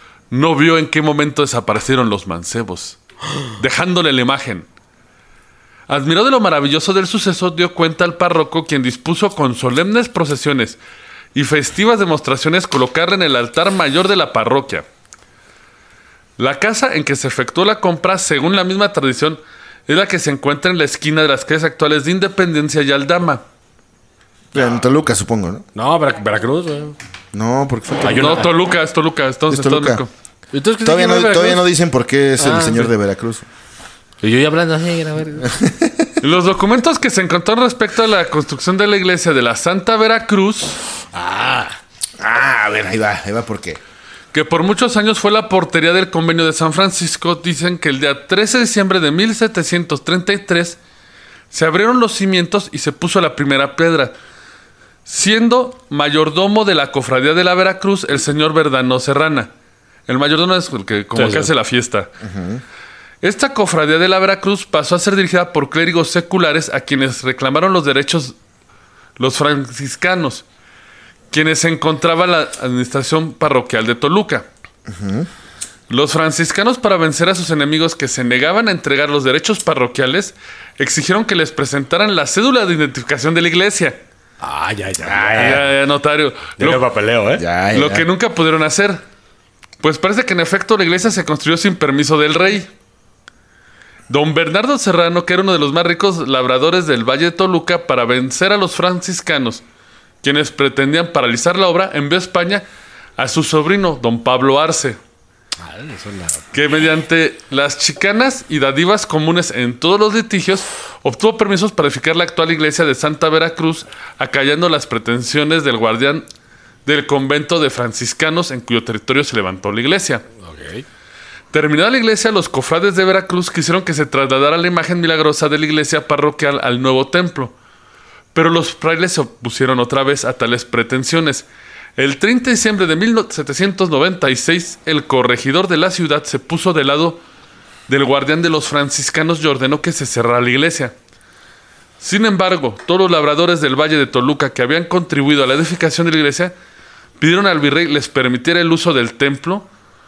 no vio en qué momento desaparecieron los mancebos, dejándole la imagen. Admiró de lo maravilloso del suceso, dio cuenta al párroco, quien dispuso con solemnes procesiones y festivas demostraciones colocarla en el altar mayor de la parroquia. La casa en que se efectuó la compra, según la misma tradición, es la que se encuentra en la esquina de las calles actuales de Independencia y Aldama. En Toluca, supongo, ¿no? No, Vera- Veracruz, güey. No, porque fue en Toluca. no, Toluca, es Toluca, entonces Es Toluca. Toluca. Entonces, ¿qué Todavía no, dije, todavía no Veracruz? dicen por qué es el Ah, señor sí. de Veracruz. Y yo ya hablando así, a ver. Los documentos que se encontraron respecto a la construcción de la iglesia de la Santa Veracruz, Ah, a ver, ahí va, ahí va por qué. que por muchos años fue la portería del convenio de San Francisco, dicen que el día 13 de diciembre de 1733 se abrieron los cimientos y se puso la primera piedra, siendo mayordomo de la cofradía de la Veracruz el señor Verdano Serrana. El mayordomo es el que como Sí, que sí. hace la fiesta. Esta cofradía de la Veracruz pasó a ser dirigida por clérigos seculares a quienes reclamaron los derechos los franciscanos, quienes se encontraba la administración parroquial de Toluca. Los franciscanos, para vencer a sus enemigos que se negaban a entregar los derechos parroquiales, exigieron que les presentaran la cédula de identificación de la iglesia. Ah, ya, ya. Ya, ya, notario. Ya Lo- que papeleo, ¿eh? Ya, ya. lo que nunca pudieron hacer. Pues parece que en efecto la iglesia se construyó sin permiso del rey. Don Bernardo Serrano, que era uno de los más ricos labradores del Valle de Toluca, para vencer a los franciscanos, quienes pretendían paralizar la obra, envió a España a su sobrino, don Pablo Arce, que mediante las chicanas y dadivas comunes en todos los litigios, obtuvo permisos para edificar la actual iglesia de Santa Veracruz, acallando las pretensiones del guardián del convento de franciscanos en cuyo territorio se levantó la iglesia. Ok. Terminada la iglesia, los cofrades de Veracruz quisieron que se trasladara la imagen milagrosa de la iglesia parroquial al nuevo templo, pero los frailes se opusieron otra vez a tales pretensiones. El 30 de diciembre de 1796, el corregidor de la ciudad se puso del lado del guardián de los franciscanos y ordenó que se cerrara la iglesia. Sin embargo, todos los labradores del Valle de Toluca que habían contribuido a la edificación de la iglesia pidieron al virrey les permitiera el uso del templo,